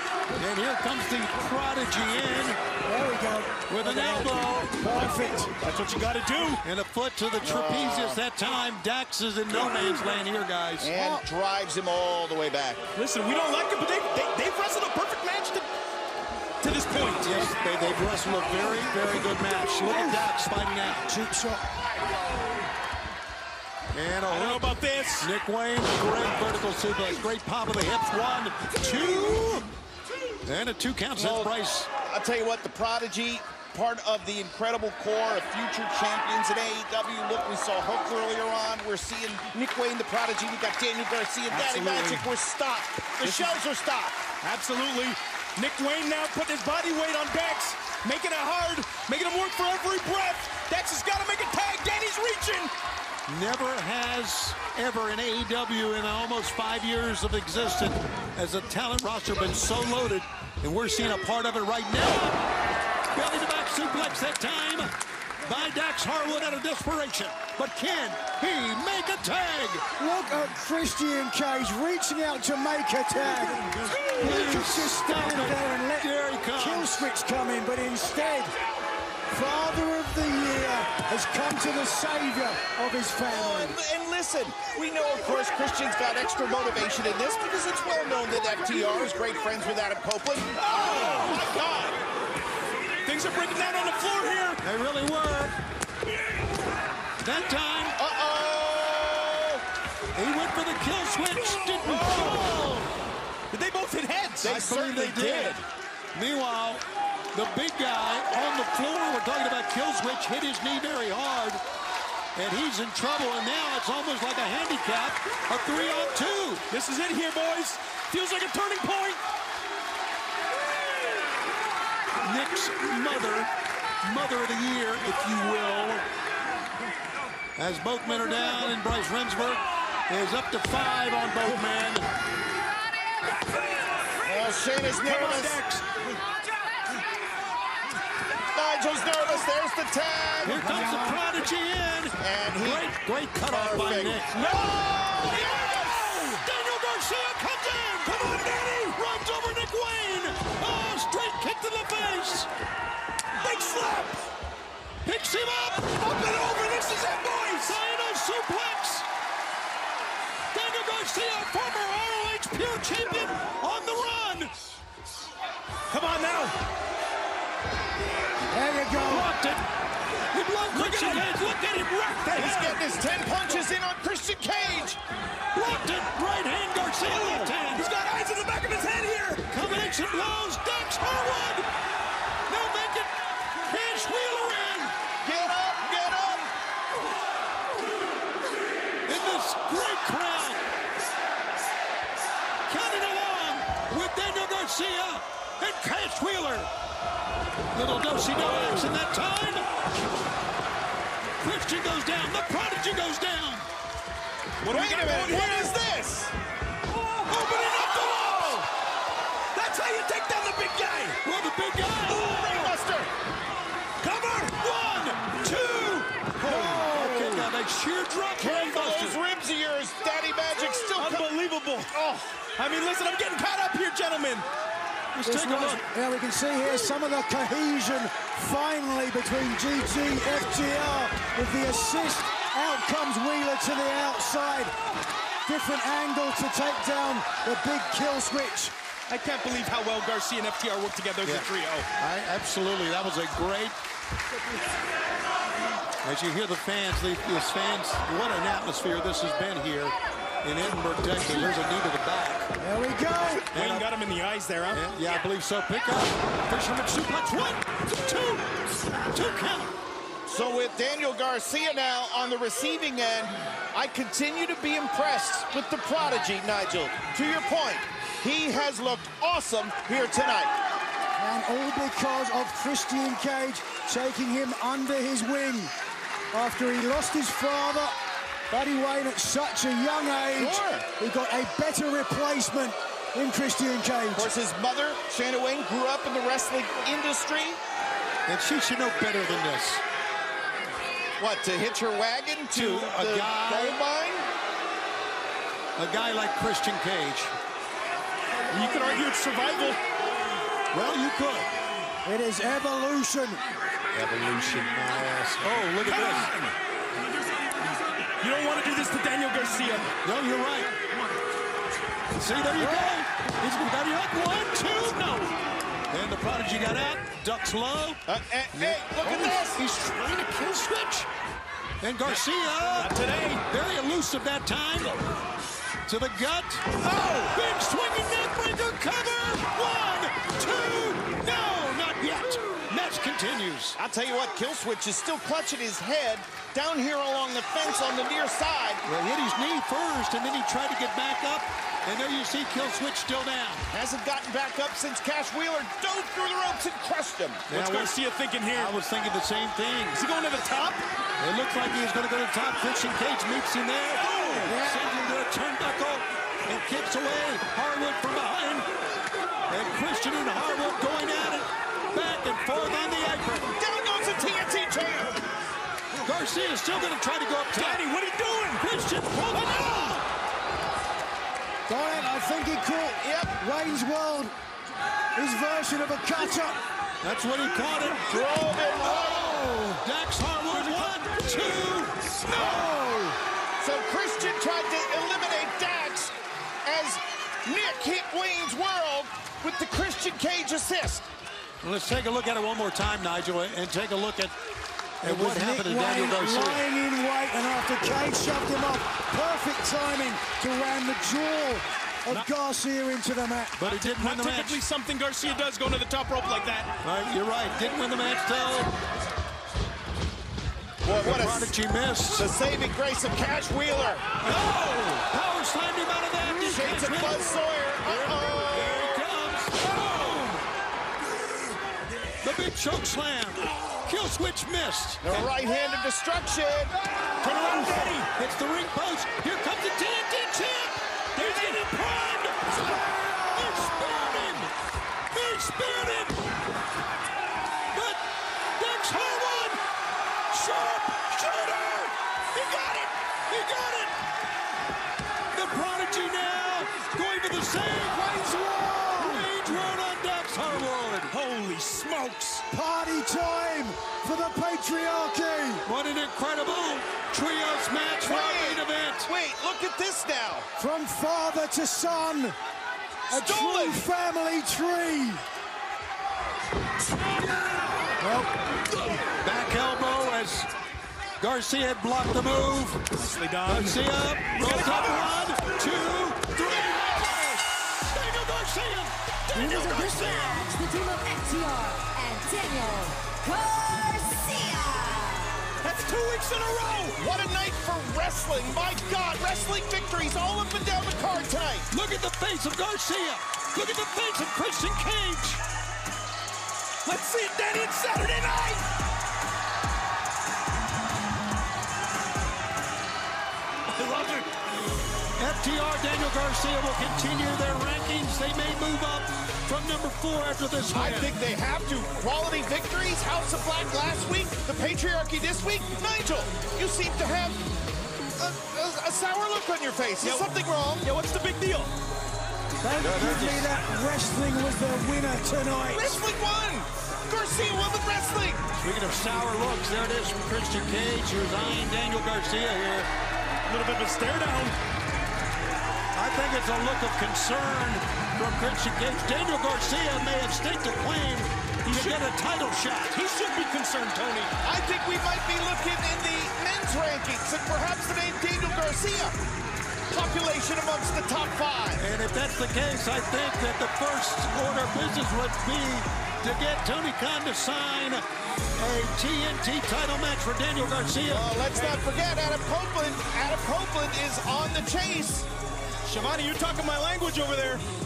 And here comes the prodigy in. There we go. With an elbow. Perfect. That's what you got to do. And a foot to the oh. trapezius that time. Dax is in no man's land here, guys. And oh. drives him all the way back. Listen, we don't like it, but they, they, they've wrestled a perfect match to, to this point. Yes, they, they've wrestled a very, very good match. Look at Dax fighting out. Cheap shot. And a I don't know about this. Nick Wayne, great vertical suplex. Great pop of the hips. One, two. And a two count well, Bryce. I'll tell you what, the Prodigy, part of the incredible core of future champions at AEW. Look, we saw Hook earlier on. We're seeing Nick Wayne, the Prodigy. We got Daniel Garcia, Daddy Magic. We're stopped. The this shows are stopped. Absolutely. Nick Wayne now putting his body weight on Dax, making it hard, making him work for every breath. Dax has got to make a tag. Danny's reaching. Never has ever in AEW in almost five years of existence has a talent roster been so loaded, and we're seeing a part of it right now. Belly to back suplex that time by Dax Harwood out of desperation. But can he make a tag? Look at Christian Cage reaching out to make a tag. He could just stand there and let Killswitch come in, but instead Father of the has come to the savior of his family. Oh, and, and, listen, we know, of course, Christian's got extra motivation in this because it's well known that FTR is great friends with Adam Copeland. Oh, oh, my God. Things are breaking down on the floor here. They really were. That time. Uh-oh. He went for the kill switch. Didn't oh. fall. Did they both hit heads? They I certainly did. did. Meanwhile, the big guy on the floor, we're talking about Killswitch, hit his knee very hard. And he's in trouble, and now it's almost like a handicap, a three on two. This is it here, boys. Feels like a turning point. Nick's mother, mother of the year, if you will, as both men are down, and Bryce Remsburg is up to five on both men. Well, Shane is nervous. Nigel's nervous. There's the tag. Here comes the prodigy in. And he great, great cutoff by Nick. No! Yes! Daniel Garcia comes in. Come on, Danny. Runs over Nick Wayne. Oh, straight kick to the face. Big slap. Picks him up. Up and over. This is it, boys. Dino suplex. Daniel Garcia, former ROH Pure Champion, on the run. Come on now. Go. Blocked it. He blocked Christian Cage. Look at him He's getting his 10 punches in on Christian Cage. Blocked it. Right hand Garcia. Oh. Left hand. He's got eyes in the back of his head here. Combination blows. Dax Harwood. Now make it. Cash Wheeler in. Get up. Get up. In this great crowd. Counting along with Daniel Garcia and Cash Wheeler. Little do-si-do action that time. Christian goes down. The Prodigy goes down. What Wait a minute. What is this? Oh, opening up the wall. That's how you take down the big guy. Well, the big guy. Oh, Brainbuster. Cover. One, two. Oh. Okay, now they sheer drop Careful those ribs of yours. Daddy Magic still Unbelievable. Oh. I mean, listen, I'm getting caught up here, gentlemen. Let's take a look. Yeah, we can see here some of the cohesion finally between GG FTR with the assist. Out comes Wheeler to the outside. Different angle to take down the big kill switch. I can't believe how well Garcia and FTR work together as yeah. a trio. I, absolutely. That was a great as you hear the fans, these fans, what an atmosphere this has been here in Edinburg, Texas. There's a knee to the back. There we go. Wayne got him in the eyes there, huh? Yeah, I believe so. Pick up. Fisherman suplex. One, two, two count. So with Daniel Garcia now on the receiving end, I continue to be impressed with the prodigy, Nigel. To your point, he has looked awesome here tonight. And all because of Christian Cage taking him under his wing. After he lost his father Buddy Wayne at such a young age, sure. he got a better replacement in Christian Cage. Of course, his mother, Shayna Wayne, grew up in the wrestling industry. And she should know better than this. What, to hitch her wagon to, to a the guy, gold mine? a guy like Christian Cage. You could argue it's survival. Well, you could. It is evolution. Evolution, Oh, look at this. You don't want to do this to Daniel Garcia. No, you're right. See, there you go. He's got it up. One, two, no. And the Prodigy got out. Ducks low. Uh, hey, hey, look at Oh, this. He's trying to kill switch. And Garcia, Not today. very elusive that time. To the gut. Oh! Big swinging Match continues. I'll tell you what, Killswitch is still clutching his head down here along the fence on the near side. Well, hit his knee first, and then he tried to get back up. And there you see Killswitch still down. Hasn't gotten back up since Cash Wheeler dove through the ropes and crushed him. What's Now, Garcia thinking here? I was thinking the same thing. Is he going to the top? It looks like he's going to go to the top. Christian Cage meets him there. Oh! Boom! Sends him to a turnbuckle and kicks away. Harwood from behind. And Christian and Harwood going at it. Back forth on the apron. Down goes the TNT champ. Garcia is still going to try to go up top. Danny, what are you doing? Christian pulled it out. Got. I think he caught Yep. Wayne's World. His version of a cut-up. That's what he caught it. Drove it. Oh, Dax Harwood, one, two, no. So Christian tried to eliminate Dax as Nick hit Wayne's World with the Christian Cage assist. Let's take a look at it one more time, Nigel, and take a look at, at what happened Nick to Daniel Wayne Garcia. lying in wait, and after Cage shoved him off, perfect timing to ram the jaw of Not- Garcia into the mat. But he didn't win the match. typically something Garcia does going to the top rope like that. Right, you're right. Didn't win the match, though. Boy, what a Prodigy missed. the saving grace of Cash Wheeler. Oh! Power slammed him out of that. Shades of Catchment. Buzz Sawyer. Uh-oh. Here he comes. Boom! The big choke slam. Kill switch missed. The right hand of destruction. Turn around, Danny. It's the ring post. Here comes the TNT champ. He's getting primed. He speared him. He speared him. Party time for the patriarchy. What an incredible trios match for our main event. wait, look at this now. From father to son, a Stolen. true family tree. Well, Back elbow as Garcia had blocked the move. Nicely done. Garcia rolls up one, two, three. Daniel Garcia. Daniel Winners of this Garcia. the team of FTR and Daniel Garcia. That's two weeks in a row. What a night for wrestling. My God, wrestling victories all up and down the card tonight. Look at the face of Garcia. Look at the face of Christian Cage. Let's see it, Danny. It's Saturday night. I love it. FTR Daniel Garcia will continue their rankings. They may move up from number four after this win. I think they have to. Quality victories, House of Black last week, the patriarchy this week. Nigel, you seem to have a, a, a sour look on your face. Is Yeah. something wrong? Yeah, what's the big deal? don't give me that wrestling was the winner tonight. Wrestling won. Garcia won with wrestling. Speaking of sour looks, there it is from Christian Cage, who's eyeing Daniel Garcia here. A little bit of a stare down. I think it's a look of concern from Christian Cage. Daniel Garcia may have staked a claim to get a title shot. He should be concerned, Tony. I think we might be looking in the men's rankings and perhaps the name Daniel Garcia. Population amongst the top five. And if that's the case, I think that the first order of business would be to get Tony Khan to sign a TNT title match for Daniel Garcia. Uh, let's not forget Adam Copeland. Adam Copeland is on the chase. Schiavone, you're talking my language over there.